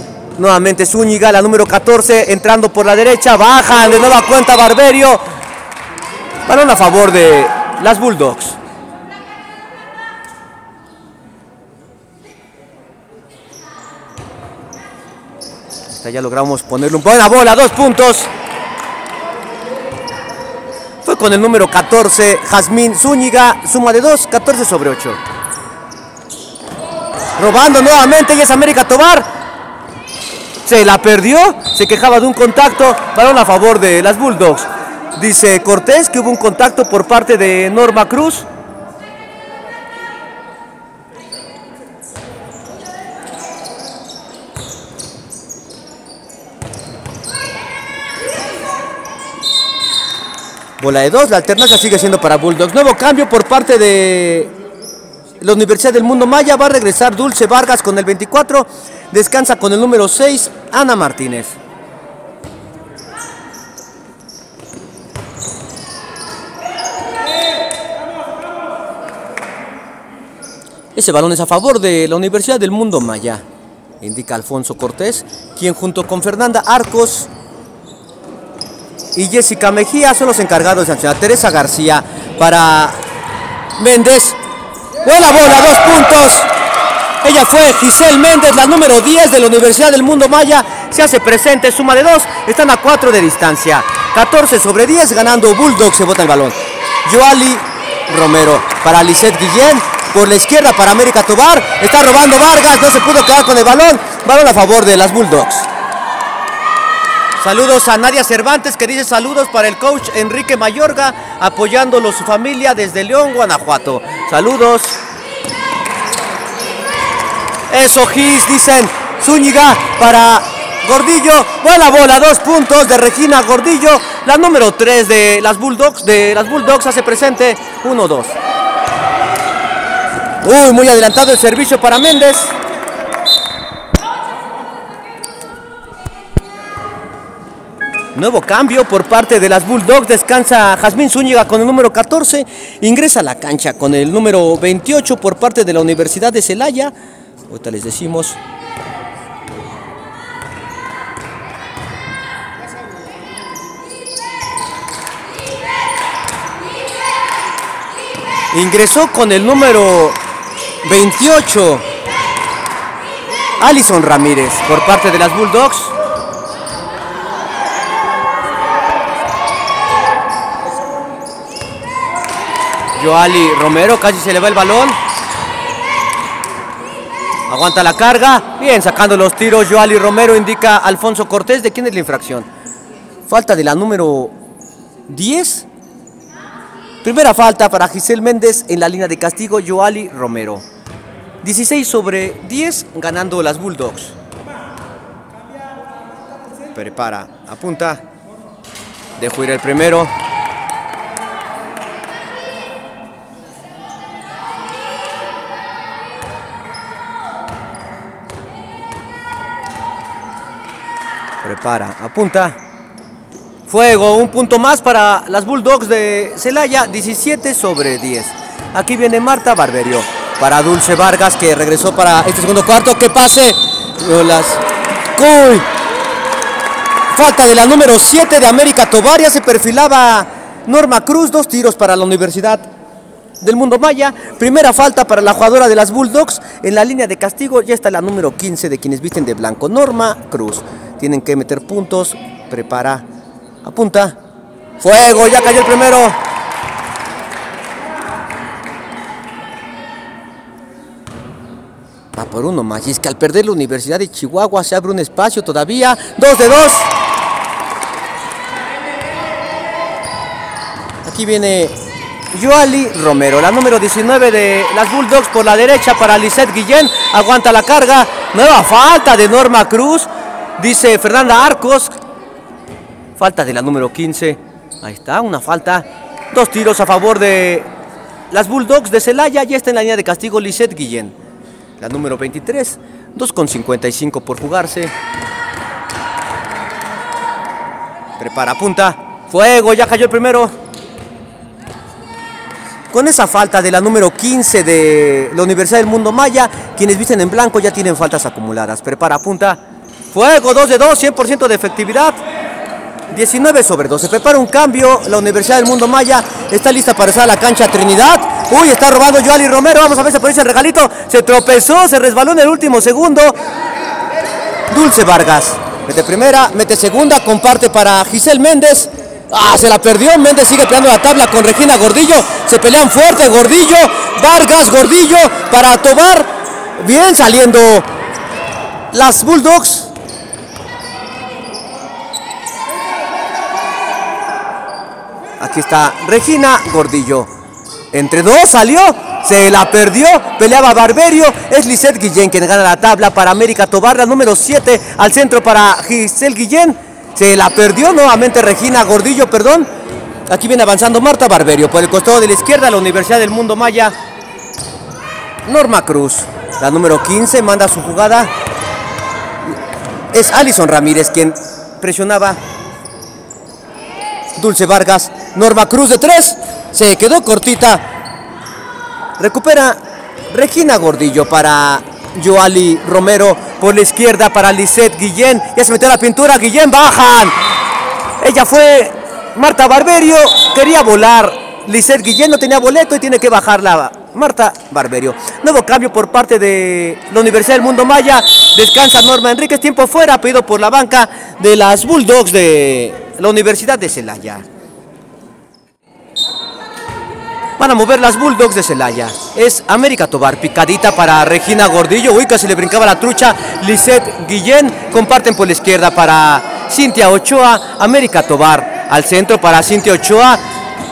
Nuevamente Zúñiga, la número 14, entrando por la derecha. Bajan de nueva cuenta Barberio. Balón a favor de las Bulldogs. ya logramos ponerle un buena bola, dos puntos. Fue con el número 14, Jazmín Zúñiga, suma de 2, 14 sobre 8. Robando nuevamente y es América Tobar. Se la perdió, se quejaba de un contacto, balón a favor de las Bulldogs. Dice Cortés que hubo un contacto por parte de Norma Cruz. Bola de dos, la alternancia sigue siendo para Bulldogs. Nuevo cambio por parte de la Universidad del Mundo Maya. Va a regresar Dulce Vargas con el 24. Descansa con el número 6, Ana Martínez. Ese balón es a favor de la Universidad del Mundo Maya, indica Alfonso Cortés, quien junto con Fernanda Arcos y Jessica Mejía son los encargados de sancionar. Teresa García para Méndez. Buena bola, dos puntos. Ella fue Giselle Méndez, la número 10 de la Universidad del Mundo Maya. Se hace presente, suma de dos. Están a 4 de distancia. 14 sobre 10, ganando Bulldog. Se bota el balón. Joali Romero para Lisette Guillén. Por la izquierda para América Tobar. Está robando Vargas. No se pudo quedar con el balón. Balón a favor de las Bulldogs. Saludos a Nadia Cervantes que dice saludos para el coach Enrique Mayorga apoyándolo su familia desde León, Guanajuato. Saludos. Eso, Gis, dicen Zúñiga para Gordillo. Buena bola, dos puntos de Regina Gordillo. La número 3 de las Bulldogs, de las Bulldogs hace presente 1-2. Uy, muy adelantado el servicio para Méndez. Nuevo cambio por parte de las Bulldogs. Descansa Jazmín Zúñiga con el número 14. Ingresa a la cancha con el número 28 por parte de la Universidad de Celaya. Ahorita les decimos. Ingresó con el número 28. Alison Ramírez por parte de las Bulldogs. Joali Romero, casi se le va el balón. Aguanta la carga. Bien, sacando los tiros. Joali Romero indica Alfonso Cortés. ¿De quién es la infracción? Falta de la número 10. Primera falta para Giselle Méndez en la línea de castigo. Joali Romero. 16 sobre 10 ganando las Bulldogs. Prepara, apunta. Dejo ir el primero. Prepara, apunta. Fuego, un punto más para las Bulldogs de Celaya, 17 sobre 10. Aquí viene Marta Barberio para Dulce Vargas que regresó para este segundo cuarto. Que pase. Las... Uy. Falta de la número 7 de América Tobaria. Se perfilaba Norma Cruz. Dos tiros para la Universidad del Mundo Maya. Primera falta para la jugadora de las Bulldogs. En la línea de castigo ya está la número 15 de quienes visten de blanco. Norma Cruz. Tienen que meter puntos. Prepara. Apunta. Fuego. Ya cayó el primero. Va por uno más. Y es que al perder la Universidad de Chihuahua se abre un espacio todavía. Dos de dos. Aquí viene Joali Romero, la número 19 de las Bulldogs por la derecha para Lisette Guillén. Aguanta la carga. Nueva falta de Norma Cruz. Dice Fernanda Arcos. Falta de la número 15. Ahí está, una falta. Dos tiros a favor de las Bulldogs de Celaya. Ya está en la línea de castigo Lisette Guillén. La número 23. 2,55 por jugarse. Prepara, punta. Fuego, ya cayó el primero. Con esa falta de la número 15 de la Universidad del Mundo Maya, quienes visten en blanco ya tienen faltas acumuladas. Prepara, punta. Fuego, 2 de 2, 100% de efectividad. 19 sobre 12. Prepara un cambio. La Universidad del Mundo Maya está lista para usar la cancha Trinidad. Uy, está robando Joali Romero. Vamos a ver si aparece el regalito. Se tropezó, se resbaló en el último segundo. Dulce Vargas. Mete primera, mete segunda, comparte para Giselle Méndez. Ah, se la perdió. Méndez sigue peleando la tabla con Regina Gordillo. Se pelean fuerte. Gordillo, Vargas, Gordillo para Tobar. Bien saliendo las Bulldogs. Aquí está Regina Gordillo. Entre dos salió, se la perdió, peleaba Barberio, es Lisette Guillén quien gana la tabla para América Tobar, la número 7 al centro para Giselle Guillén, se la perdió nuevamente Regina Gordillo, perdón. Aquí viene avanzando Marta Barberio por el costado de la izquierda, la Universidad del Mundo Maya. Norma Cruz, la número 15, manda su jugada. Es Alison Ramírez quien presionaba. Dulce Vargas, Norma Cruz de 3, se quedó cortita. Recupera Regina Gordillo para Joali Romero por la izquierda para Lisette Guillén. Ya se metió la pintura, Guillén bajan. Ella fue Marta Barberio, quería volar. Lisette Guillén no tenía boleto y tiene que bajarla. Marta Barberio. Nuevo cambio por parte de la Universidad del Mundo Maya. Descansa Norma Enríquez, tiempo fuera, pedido por la banca de las Bulldogs de la Universidad de Celaya. Van a mover las Bulldogs de Celaya. Es América Tobar, picadita para Regina Gordillo. Uy, casi le brincaba la trucha. Lisette Guillén. Comparten por la izquierda para Cintia Ochoa. América Tobar al centro para Cintia Ochoa.